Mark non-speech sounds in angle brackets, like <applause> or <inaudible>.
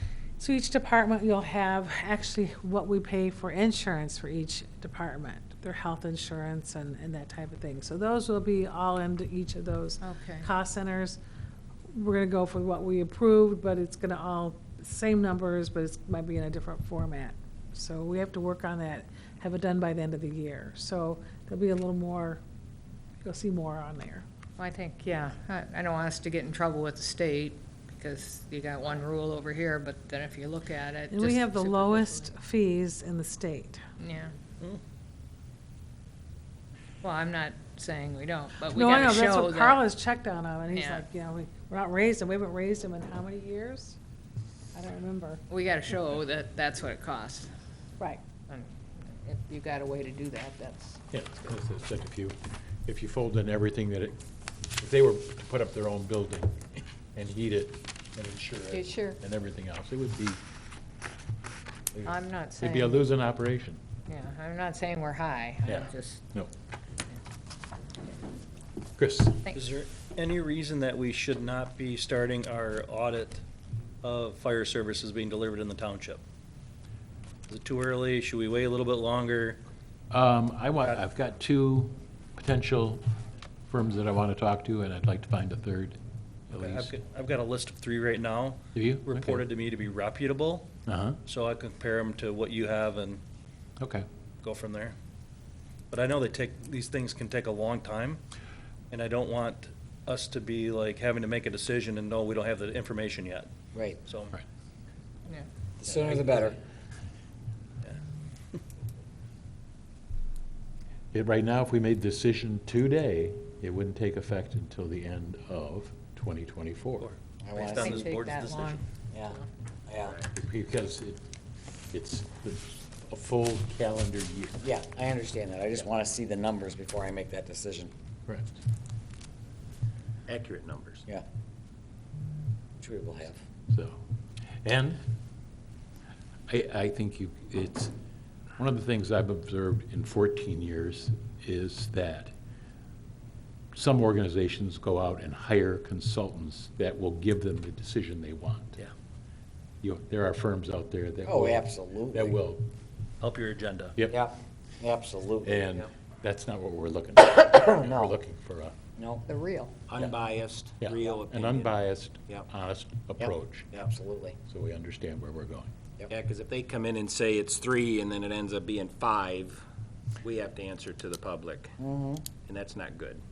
So each department, you'll have actually what we pay for insurance for each department, their health insurance and, and that type of thing. So those will be all into each of those Okay. cost centers. We're gonna go for what we approved, but it's gonna all, same numbers, but it's, might be in a different format. So we have to work on that, have it done by the end of the year. So there'll be a little more, you'll see more on there. I think, yeah, I, I don't want us to get in trouble with the state, because you got one rule over here, but then if you look at it. And we just have the superficially- lowest fees in the state. Yeah. Mm. Well, I'm not saying we don't, but we No, I gotta know, show that. that's what Carl has checked on them, and he's Yeah. like, you know, we- we're not raising, we haven't raised them in how many years? I don't remember. We gotta show that that's what it costs. Right. And If you got a way to do that, that's, yeah, it's like if you, if you fold in everything that it, if they were to put up their own building and heat it and insure Yeah, it. sure. And everything else, it would be, I'm not it'd be a saying, losing operation. yeah, I'm not saying we're high. I'm Yeah. just, No. Chris? think- Is there any reason that we should not be starting our audit of fire services being delivered in the township? Is it too early? Should we wait a little bit longer? Um, I want, I've got two potential firms that I want to talk to, and I'd like to find a third, at I've least. got, I've got a list of three right now, Do you? Okay. reported to me to be reputable, Uh-huh, so I compare them to what you have and okay. go from there. But I know they take, these things can take a long time, and I don't want us to be like having to make a decision and no, we don't have the information yet, Right, so. Right. yeah. the sooner the better. It- Right now, if we made decision today, it wouldn't take effect until the end of 2024. I Based want on to this see, Take board's that decision. long. yeah, yeah, Because it, it's the- a full calendar year. yeah, I understand that. I just want to see the numbers before I make that decision, Correct. Accurate numbers. yeah. Which we will have. So, and I, I think you, it's, one of the things I've observed in 14 years is that some organizations go out and hire consultants that will give them the decision they want. Yeah. You, there are firms out there that Oh, will. absolutely. That will, Help your agenda. yep. Yeah, absolutely. And Yeah. that's not what we're looking <coughs> for. No. We're looking for a, No, The real. unbiased, yeah, real an opinion. unbiased, Yep. honest Yep, approach, Absolutely. so we understand where we're going. Yeah, because if they come in and say it's three and then it ends up being five, we have to answer to the public. And that's not good.